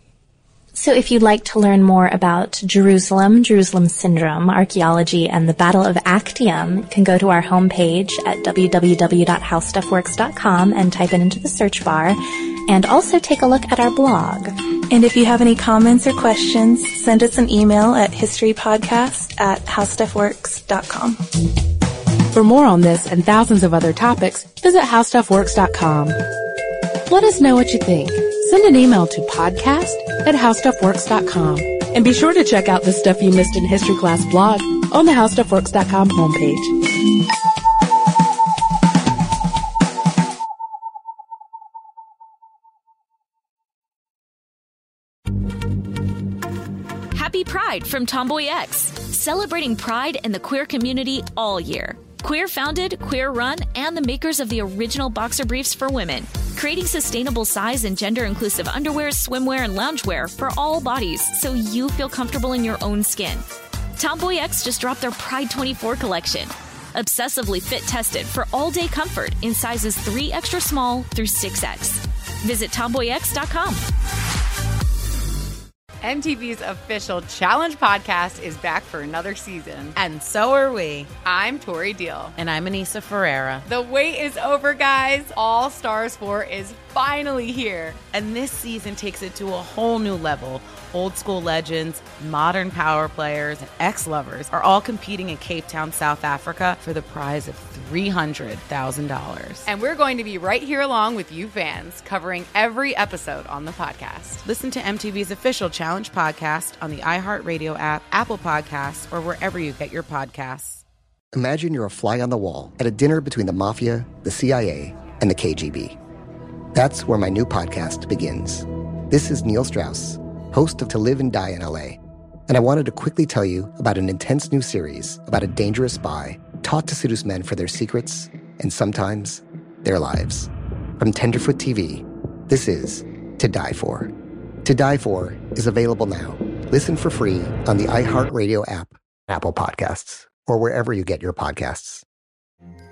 So if you'd like to learn more about Jerusalem, Jerusalem Syndrome, archaeology, and the Battle of Actium, you can go to our homepage at www.howstuffworks.com and type it into the search bar, and also take a look at our blog. And if you have any comments or questions, send us an email at historypodcast at howstuffworks.com. For more on this and thousands of other topics, visit howstuffworks.com. Let us know what you think. Send an email to podcast at howstuffworks.com. And be sure to check out the Stuff You Missed in History Class blog on the howstuffworks.com homepage. Pride from Tomboy X, celebrating pride and the queer community all year. Queer founded, queer run, and the makers of the original boxer briefs for women, creating sustainable size and gender inclusive underwear, swimwear, and loungewear for all bodies so you feel comfortable in your own skin. Tomboy X just dropped their Pride 24 collection. Obsessively fit tested for all day comfort in sizes 3 extra small through 6X. Visit tomboyx.com. MTV's official Challenge podcast is back for another season. And so are we. I'm Tori Deal. And I'm Anissa Ferreira. The wait is over, guys. All Stars 4 is finally here. And this season takes it to a whole new level. Old school legends, modern power players, and ex lovers are all competing in Cape Town, South Africa for the prize of $300,000. And we're going to be right here along with you fans, covering every episode on the podcast. Listen to MTV's official Challenge podcast on the iHeartRadio app, Apple Podcasts, or wherever you get your podcasts. Imagine you're a fly on the wall at a dinner between the mafia, the CIA, and the KGB. That's where my new podcast begins. This is Neil Strauss, host of To Live and Die in LA, and I wanted to quickly tell you about an intense new series about a dangerous spy taught to seduce men for their secrets and sometimes their lives. From Tenderfoot TV, this is To Die For. To Die For is available now. Listen for free on the iHeartRadio app, Apple Podcasts, or wherever you get your podcasts.